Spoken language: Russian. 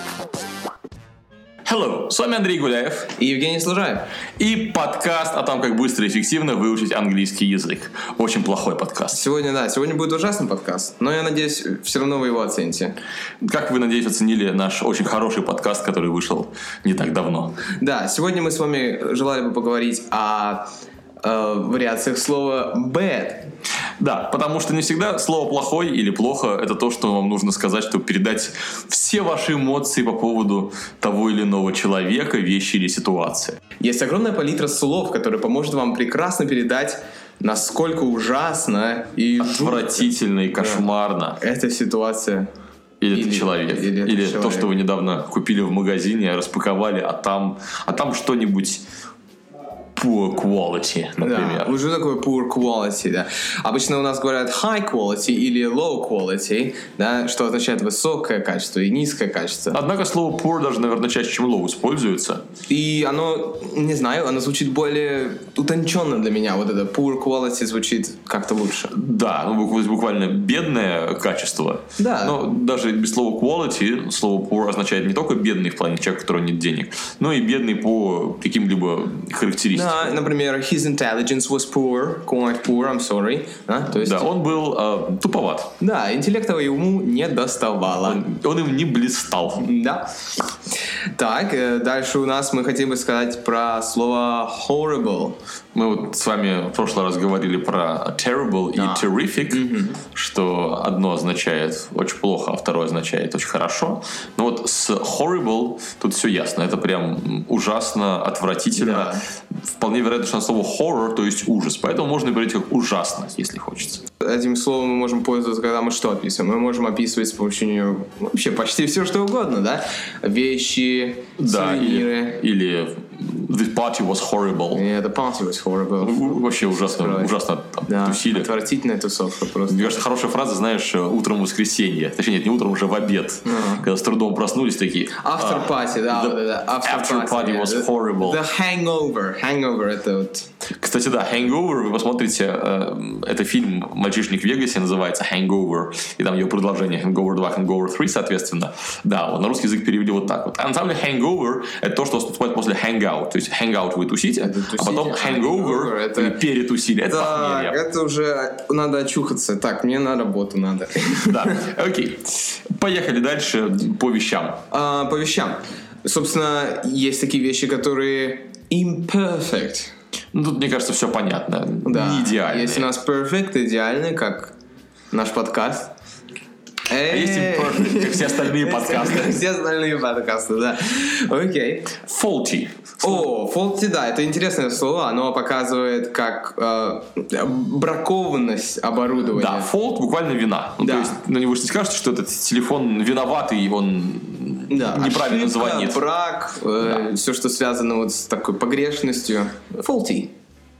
Hello, с вами Андрей Гуляев И Евгений Служаев. и подкаст о том, как быстро и эффективно выучить английский язык. Очень плохой подкаст. Сегодня, да, сегодня будет ужасный подкаст, но я надеюсь, все равно вы его оцените. Как вы, надеюсь, оценили наш очень хороший подкаст, который вышел не так давно? Да, сегодня мы с вами желали бы поговорить о э, вариациях слова bad. Да, потому что не всегда слово «плохой» или «плохо» — это то, что вам нужно сказать, чтобы передать все ваши эмоции по поводу того или иного человека, вещи или ситуации. Есть огромная палитра слов, которая поможет вам прекрасно передать, насколько ужасно и жутко Отвратительно и кошмарно. эта ситуация. Или, Или- это человек. или Или, это то, человек. что вы недавно купили в магазине, распаковали, а там, а там что-нибудь poor quality, например. Да, уже такой poor quality, да. Обычно у нас говорят high quality или low quality, да, что означает высокое качество и низкое качество. Однако слово poor даже, наверное, чаще, чем low используется. И оно, не знаю, оно звучит более утонченно для меня. Вот это poor quality звучит как-то лучше. Да, ну, букв- буквально бедное качество. Да. Но даже без слова quality, слово poor означает не только бедный в плане человека, у которого нет денег, но и бедный по каким-либо характеристикам. Да, например, his intelligence was poor, quite poor, I'm sorry. Да, то есть, Да, да. он был э, туповат. интеллекта ему не доставало. Он им не блистал. Да. Так, э, дальше у нас мы хотим бы сказать про слово horrible. Мы вот с вами в прошлый раз говорили про terrible Да. и terrific, что одно означает очень плохо, а второе означает очень хорошо. Но вот с horrible тут все ясно. Это прям ужасно, отвратительно. Вполне вероятно, что на слово horror, то есть ужас. Поэтому можно говорить как ужасно, если хочется. Этим словом мы можем пользоваться, когда мы что описываем? Мы можем описывать с помощью нее вообще почти все, что угодно, да? Вещи, или, сувениры. Э, или the party was horrible. Yeah, the party was horrible. У- Вообще ужасно, Christ. ужасно Да, Ну, тусили. отвратительная тусовка просто. Мне кажется, хорошая фраза, знаешь, э, утром в воскресенье. Точнее, нет, не утром, уже в обед. Когда с трудом проснулись, такие... After «А, party, да, the вот это, after, after party yeah. was The- horrible. The hangover, hangover, это вот... Кстати, да, Hangover, вы посмотрите, э, это фильм «Мальчишник в Вегасе» называется Hangover, и там ее продолжение Hangover 2, Hangover 3, соответственно. Да, вот на русский язык перевели вот так вот. А на самом деле Hangover — это то, что наступает после Hangout. То есть Hangout вы тусите, Это тусите, а потом а Hangover, hangover это- или перетусили. Это Так, похмелье. это уже надо очухаться. Так, мне на работу надо. Да, окей. Поехали дальше по вещам. А, По вещам. Собственно, есть такие вещи, которые imperfect. Ну, тут, мне кажется, все понятно. Да. Не идеально. Есть у нас perfect, идеальный, как наш подкаст. Э. А есть imperfect, как все остальные подкасты. Все остальные подкасты, да. Окей. Faulty. О, faulty, да, это интересное слово, оно показывает как э, бракованность оборудования. Да, fault буквально вина. Ну, Да. То есть, ну, вы же не скажете, что этот телефон виноватый, и он Да, неправильно ошибка, звонит. брак, все, что связано вот с такой погрешностью. Faulty.